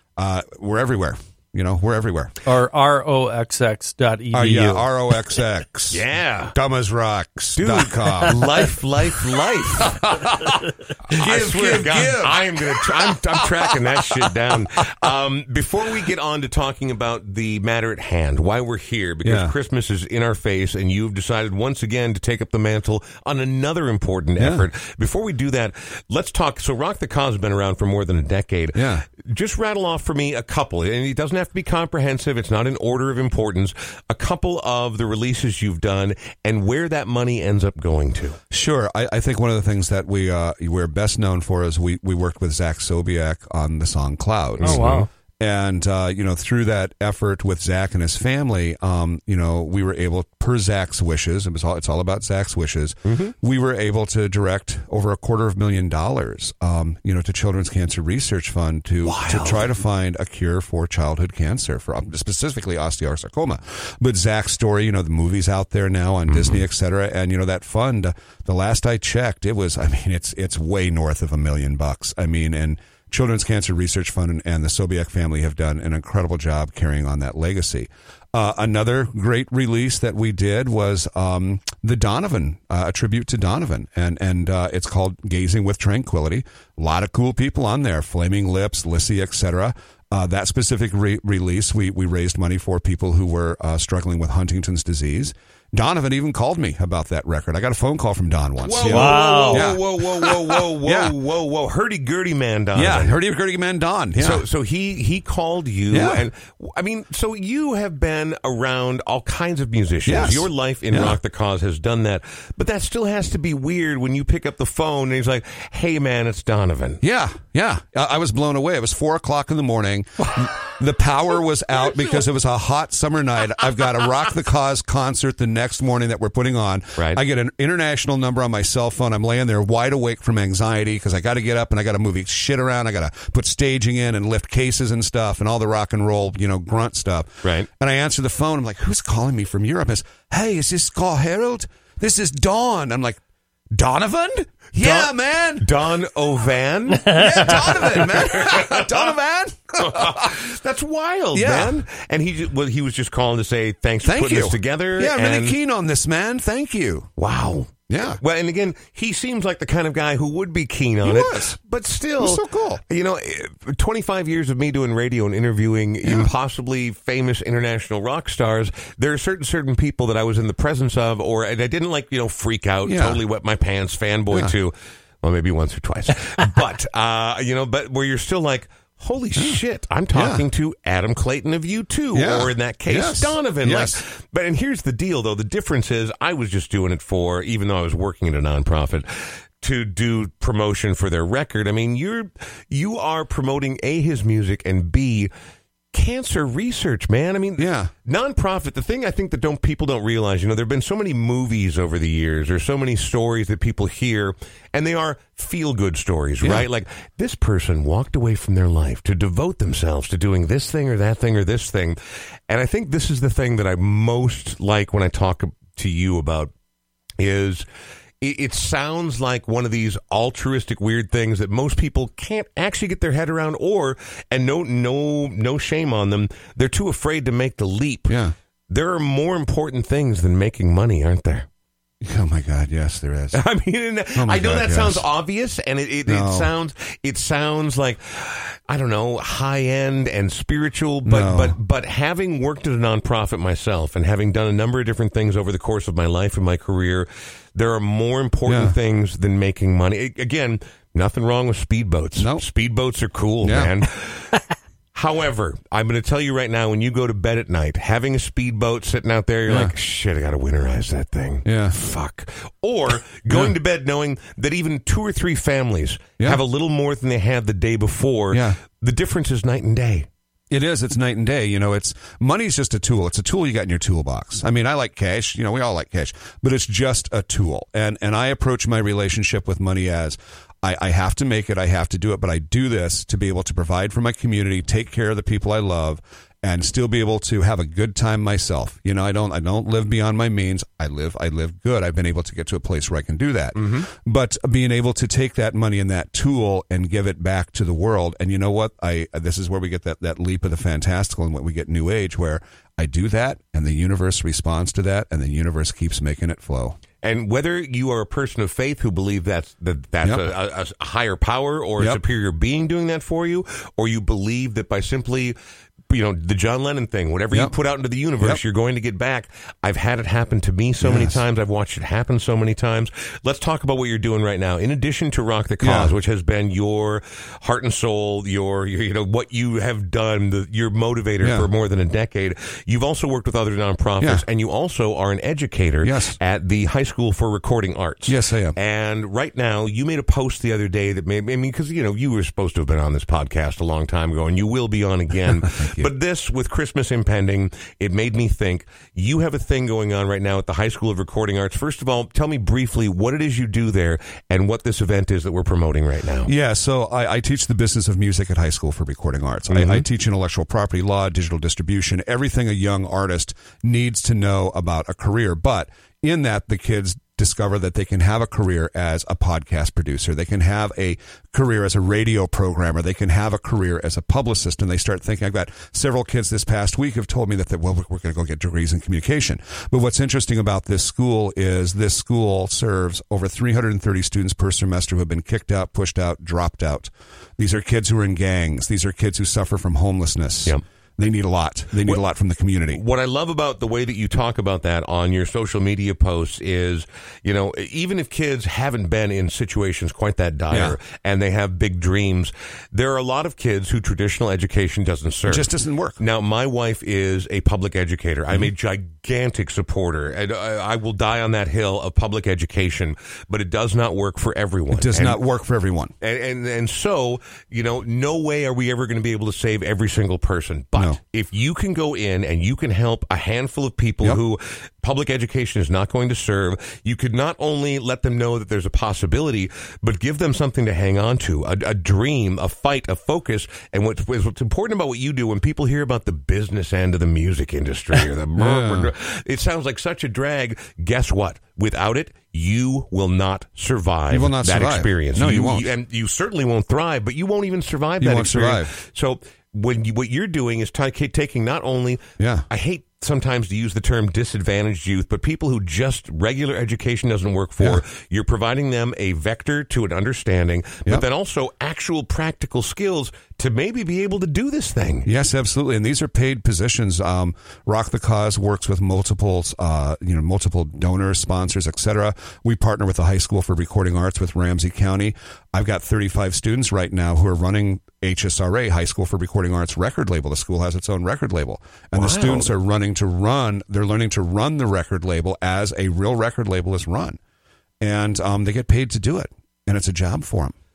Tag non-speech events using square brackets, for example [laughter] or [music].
Uh, we're everywhere. You know, we're everywhere. Or roxx.edu. Uh, yeah, R O X X. [laughs] Yeah. Dummasrocks.com. life, life, life. [laughs] I swear to give, God, give. I am gonna. Tra- I'm, I'm tracking that shit down. Um, before we get on to talking about the matter at hand, why we're here, because Yeah. Christmas is in our face, and you've decided once again to take up the mantle on another important Yeah. effort. Before we do that, let's talk. So, Rock the Cause has been around for more than a decade. Yeah. Just rattle off for me a couple, and it doesn't have to be comprehensive. It's not in order of importance. A couple of the releases you've done, and where that money ends up going to. Sure. I, I think one of the things that we uh, we're best known for is we, we worked with Zach Sobiech on the song Clouds. Oh, wow. And uh, you know, through that effort with Zach and his family, um, you know, we were able, per Zach's wishes, it was all it's all about Zach's wishes. We were able to direct over a quarter of a million dollars, um, you know, to Children's Cancer Research Fund to to try to find a cure for childhood cancer, for um, specifically osteosarcoma. But Zach's story, you know, the movie's out there now on Disney, et cetera, and you know that fund. uh, The last I checked, it was, I mean, it's it's way north of a million bucks. I mean, and Children's Cancer Research Fund and, the Sobiech family have done an incredible job carrying on that legacy. Uh, another great release that we did was um, the Donovan, uh, a tribute to Donovan, and and uh, it's called Gazing with Tranquility. A lot of cool people on there, Flaming Lips, Lissie, etc. Uh, that specific re- release, we we raised money for people who were uh, struggling with Huntington's disease. Donovan even called me about that record. I got a phone call from Don once. Whoa, you know? Wow. whoa, [laughs] Yeah. whoa, whoa, whoa, whoa, whoa, Yeah. whoa, whoa, hurdy gurdy man, Donovan. Yeah, heard you, heard you, man, Don. Yeah. So, so he he called you, Yeah. and I mean, so you have been around all kinds of musicians. Yes. Your life in Yeah. Rock the Cause has done that, but that still has to be weird when you pick up the phone and he's like, "Hey, man, it's Donovan." Yeah, yeah. I, I was blown away. It was four o'clock in the morning. [laughs] the power was [laughs] out because it was a hot summer night. I've got a Rock the Cause concert the next morning that we're putting on. Right. I get an international number on my cell phone. I'm laying there wide awake from anxiety because I got to get up and I got to move shit around. I got to put staging in and lift cases and stuff and all the rock and roll, you know, grunt stuff. Right. And I answer the phone. I'm like, who's calling me from Europe? It's, hey, is this Scott Harold? This is Dawn. I'm like, Donovan? Yeah, Don- man. Don Ovan. [laughs] Yeah, Donovan, man. [laughs] Donovan. [laughs] That's wild, Yeah. man. And he well, he was just calling to say thanks for Thank putting you. this together. Yeah, I'm really keen on this, man. Thank you. Wow. Yeah. Well, and again, he seems like the kind of guy who would be keen on He it. was. But still, so cool. You know, eh, 25 years of me doing radio and interviewing impossibly famous international rock stars. There are certain certain people that I was in the presence of, or and I didn't like, you know, freak out, Yeah. totally wet my pants, fanboy Yeah. to. Well, maybe once or twice, [laughs] but uh, you know, but where you're still like. Holy shit! I'm talking to Adam Clayton of U2, Yeah. or in that case, Yes. Donovan. Yes. Like, but and here's the deal, though. The difference is, I was just doing it for, even though I was working at a nonprofit, to do promotion for their record. I mean, you're you are promoting a his music and b cancer research, man. I mean, Yeah. nonprofit. The thing I think that don't people don't realize, you know, there've been so many movies over the years, or so many stories that people hear, and they are feel good stories, right? Like this person walked away from their life to devote themselves to doing this thing or that thing or this thing, and I think this is the thing that I most like when I talk to you about is it, it sounds like one of these altruistic weird things that most people can't actually get their head around or and no no no shame on them they're too afraid to make the leap Yeah. there are more important things than making money aren't there [laughs] Oh my God, yes, there is. [laughs] I mean, Oh I know God, that yes. sounds obvious, and it, it, No. it sounds it sounds like I don't know high end and spiritual, but No. but but having worked at a nonprofit myself and having done a number of different things over the course of my life and my career, there are more important Yeah. things than making money. Again, nothing wrong with speedboats. Nope. Speedboats are cool, Yeah. man. [laughs] However, I'm going to tell you right now, when you go to bed at night, having a speedboat sitting out there, you're Yeah. like, shit, I got to winterize that thing. Yeah. Fuck. Or going to bed knowing that even two or three families Yeah. have a little more than they had the day before. Yeah. The difference is night and day. It is. It's night and day. You know, it's money's just a tool. It's a tool you got in your toolbox. I mean, I like cash. You know, we all like cash, but it's just a tool. And and I approach my relationship with money as I, I have to make it. I have to do it. But I do this to be able to provide for my community, take care of the people I love, and still be able to have a good time myself. You know, I don't I don't live beyond my means. I live I live good. I've been able to get to a place where I can do that. Mm-hmm. But being able to take that money and that tool and give it back to the world. And you know what? I this is where we get that that leap of the fantastical and what we get new age where I do that and the universe responds to that and the universe keeps making it flow. And whether you are a person of faith who believe that's that that's Yep. a, a, a higher power or a superior being doing that for you, or you believe that by simply you know the John Lennon thing, whatever you put out into the universe, Yep. you're going to get back. I've had it happen to me so many times. I've watched it happen so many times. Let's talk about what you're doing right now. In addition to Rock the Cause, Yeah. which has been your heart and soul, your, your you know what you have done, the, your motivator Yeah. for more than a decade. You've also worked with other nonprofits, Yeah. and you also are an educator Yes. at the High School for Recording Arts. Yes, I am. And right now, you made a post the other day that made I mean, because you know you were supposed to have been on this podcast a long time ago, and you will be on again. [laughs] you. but this, with Christmas impending, it made me think you have a thing going on right now at the High School of Recording Arts. First of all, tell me briefly what it is you do there and what this event is that we're promoting right now. Yeah, so I, I teach the business of music at high school for recording arts. Mm-hmm. I, I teach intellectual property law, digital distribution, everything a young artist needs to know about a career. But in that, the kids discover that they can have a career as a podcast producer. They can have a career as a radio programmer. They can have a career as a publicist. And they start thinking, I've got several kids this past week have told me that, that well, we're going to go get degrees in communication. But what's interesting about this school is this school serves over 330 students per semester who have been kicked out, pushed out, dropped out. These are kids who are in gangs. These are kids who suffer from homelessness. Yep. They need a lot. They need a lot from the community. What I love about the way that you talk about that on your social media posts is, you know, even if kids haven't been in situations quite that dire Yeah. and they have big dreams, there are a lot of kids who traditional education doesn't serve. It just doesn't work. Now, my wife is a public educator. I'm mm-hmm. a gigantic supporter, and I, I will die on that hill of public education. But it does not work for everyone. It does And- not work for everyone. and, and and so you know, no way are we ever going to be able to save every single person. But No. if you can go in and you can help a handful of people Yep. who public education is not going to serve, you could not only let them know that there's a possibility, but give them something to hang on to, a, a dream, a fight, a focus. And what's, what's important about what you do when people hear about the business end of the music industry or the [laughs] it sounds like such a drag. Guess what? Without it, you will not survive You will not that survive. experience. No, you won't. and you certainly won't thrive, but you won't even survive You that won't experience. survive. So when you, what you're doing is ta- taking not only Yeah. I hate sometimes to use the term disadvantaged youth, but people who just regular education doesn't work for, Yeah. you're providing them a vector to an understanding, but Yep. then also actual practical skills to maybe be able to do this thing. Yes, absolutely, and these are paid positions. Um, Rock the Cause works with multiple, uh, you know, multiple donors, sponsors, etc. We partner with the High School for Recording Arts with Ramsey County. I've got 35 students right now who are running HSRA, High School for Recording Arts record label. The school has its own record label, and Wow. the students are running to run. They're learning to run the record label as a real record label is run, and um, they get paid to do it, and it's a job for them.